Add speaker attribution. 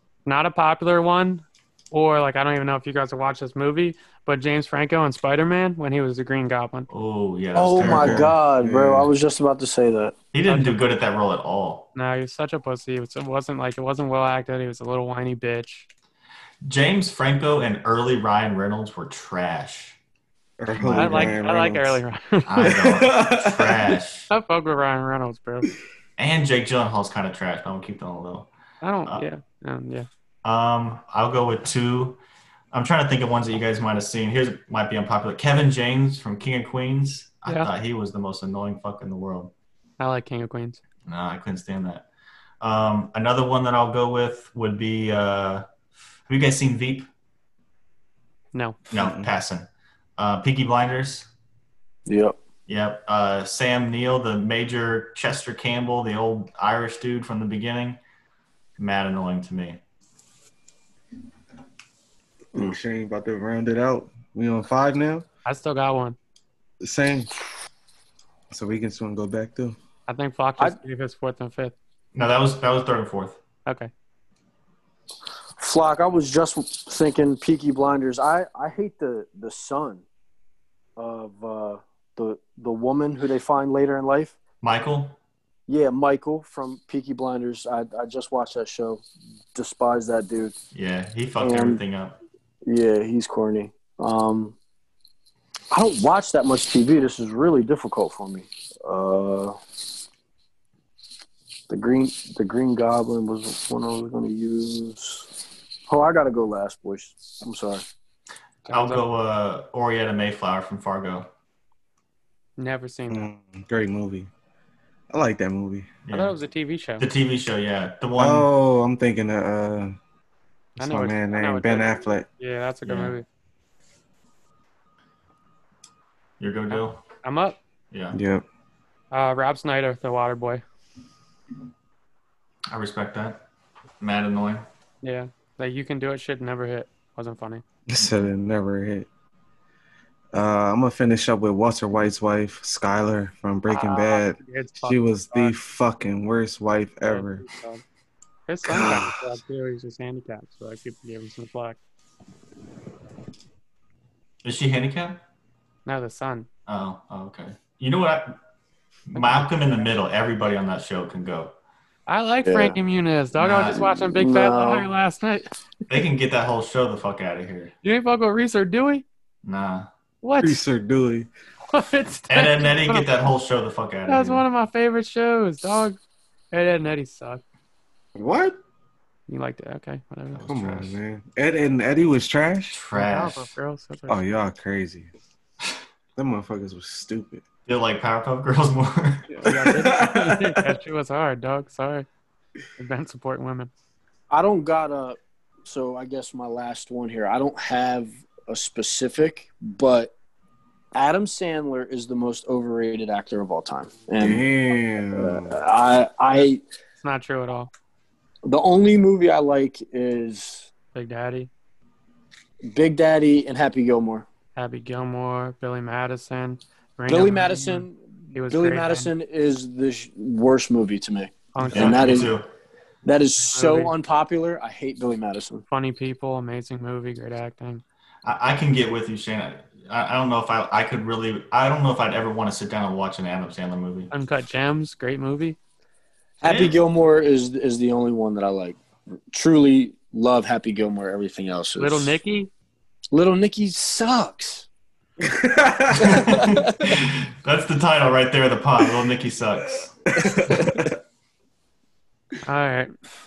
Speaker 1: Not a popular one, or like I don't even know if you guys have watched this movie, but James Franco and Spider Man when he was the Green Goblin.
Speaker 2: Oh, yeah. that was
Speaker 3: Oh my god, bro!
Speaker 4: Yeah.
Speaker 3: I was just about to say that.
Speaker 2: He didn't do good at that role at all.
Speaker 1: No, he was such a pussy. It, was, it wasn't like it wasn't well acted. He was a little whiny bitch.
Speaker 2: James Franco and early Ryan Reynolds were trash.
Speaker 4: Early
Speaker 1: I like
Speaker 4: Ryan
Speaker 1: I like
Speaker 4: Reynolds.
Speaker 1: early Ryan.
Speaker 2: I don't. trash.
Speaker 1: I fuck with Ryan Reynolds, bro.
Speaker 2: And Jake Gyllenhaal's kind of trash. But I'm gonna keep that on low.
Speaker 1: I don't.
Speaker 2: Uh,
Speaker 1: yeah. Um, yeah.
Speaker 2: Um, I'll go with two. I'm trying to think of ones that you guys might have seen. Here's might be unpopular. Kevin James from King of Queens. I
Speaker 1: Yeah.
Speaker 2: thought he was the most annoying fuck in the world.
Speaker 1: I like King of Queens.
Speaker 2: No, I couldn't stand that. Um, another one that I'll go with would be. Uh, have you guys seen Veep?
Speaker 1: No.
Speaker 2: No, passing. Uh, Peaky Blinders.
Speaker 3: Yep.
Speaker 2: Yep. Uh, Sam Neill, the Major Chester Campbell, the old Irish dude from the beginning. Mad annoying to me.
Speaker 4: Shane about to round it out. We on five now.
Speaker 1: I still got one.
Speaker 4: Same. So we can soon go back to.
Speaker 1: I think Flock
Speaker 3: I-
Speaker 1: just gave his fourth and fifth.
Speaker 2: No, that was that was third and fourth.
Speaker 1: Okay.
Speaker 3: Flock, I was just thinking Peaky Blinders. I, I hate the, the son of uh, the the woman who they find later in life.
Speaker 2: Michael.
Speaker 3: Yeah, Michael from Peaky Blinders. I, I just watched that show. Despise that dude.
Speaker 2: Yeah, he fucked
Speaker 3: Um,
Speaker 2: everything up.
Speaker 3: Yeah, he's corny. Um, I don't watch that much TV. This is really difficult for me. Uh, the green the Green Goblin was one I was going to use. Oh, I got to go last, boys. I'm sorry.
Speaker 2: I'll go uh, Oraetta Mayflower from Fargo.
Speaker 1: Never seen that.
Speaker 4: Mm, great movie. I like that movie.
Speaker 1: I thought it was a TV show.
Speaker 2: The TV show, yeah, the one.
Speaker 4: Oh, I'm thinking of uh,
Speaker 1: I
Speaker 4: what's
Speaker 1: know
Speaker 4: my
Speaker 1: what-
Speaker 4: man
Speaker 1: I know
Speaker 4: name?
Speaker 1: what
Speaker 4: Ben
Speaker 1: that is.
Speaker 4: Affleck.
Speaker 1: Yeah, that's a good
Speaker 2: Yeah.
Speaker 1: movie.
Speaker 2: Your go, Dill.
Speaker 1: I'm up.
Speaker 2: Yeah,
Speaker 4: Yep.
Speaker 1: Uh, Rob Schneider, The Water Boy.
Speaker 2: I respect that. Mad annoying.
Speaker 1: Yeah, that you can do it. Shit never hit. Wasn't funny.
Speaker 4: Said it never hit. Uh, I'm gonna finish up with Walter White's wife, Skyler from Breaking
Speaker 1: Ah,
Speaker 4: Bad. She
Speaker 1: fucking
Speaker 4: was the fucking worst wife ever.
Speaker 1: His son got the job just handicapped, so like people gave him some slack.
Speaker 2: Is she handicapped?
Speaker 1: No, the son.
Speaker 2: Oh, oh, okay. You know what? I, Malcolm in the Middle. Everybody on that show can go.
Speaker 1: I like
Speaker 3: Yeah.
Speaker 1: Frankie Muniz, dog. I was just watching Big Fat
Speaker 3: No.
Speaker 1: Liar last night.
Speaker 2: They can get that whole show the fuck out of here.
Speaker 1: You ain't fuck with Reese or Dewey?
Speaker 2: Nah.
Speaker 1: What?
Speaker 4: Sir Dewey.
Speaker 1: it's
Speaker 2: Ed, Ed and Eddie get that whole show the fuck out of here.
Speaker 1: That was one of my favorite shows, dog. Ed, Ed and Eddie suck.
Speaker 4: What?
Speaker 1: You liked it? Okay, whatever.
Speaker 4: Come
Speaker 2: trash.
Speaker 4: on, man. Ed and Eddie was trash.
Speaker 2: Trash.
Speaker 1: Powerpuff Girls.
Speaker 4: Oh, y'all crazy. Them motherfuckers was stupid.
Speaker 2: Feel like Powerpuff Girls more.
Speaker 1: that shit was hard, dog. Sorry. I've been supporting women.
Speaker 3: I don't got a. So I guess my last one here. I don't have a specific, but Adam Sandler is the most overrated actor of all time, and
Speaker 4: Damn.
Speaker 3: uh, I, I,
Speaker 1: It's not true at all.
Speaker 3: the only movie I like is
Speaker 1: Big Daddy,
Speaker 3: Big Daddy and Happy Gilmore.
Speaker 1: Happy Gilmore, Billy Madison. Raina
Speaker 3: Billy Madison.
Speaker 1: He was
Speaker 3: Billy
Speaker 1: great in
Speaker 3: Madison is the sh- worst movie to me.
Speaker 1: Punk
Speaker 3: And
Speaker 2: Yeah,
Speaker 3: that
Speaker 2: me
Speaker 3: is-
Speaker 2: too.
Speaker 3: That is so
Speaker 1: Movie.
Speaker 3: unpopular. I hate Billy Madison.
Speaker 1: Funny people, amazing movie, great acting.
Speaker 2: I, I can get with you, Shane. I, I don't know if I, I could really. I don't know if I'd ever want to sit down and watch an Adam Sandler movie.
Speaker 1: Uncut Gems, great movie.
Speaker 3: Happy
Speaker 2: Yeah.
Speaker 3: Gilmore is is the only one that I like. Truly love Happy Gilmore. Everything else is
Speaker 1: Little Nicky,
Speaker 3: Little Nicky sucks.
Speaker 2: That's the title right there of the pod. Little Nicky sucks.
Speaker 1: all right.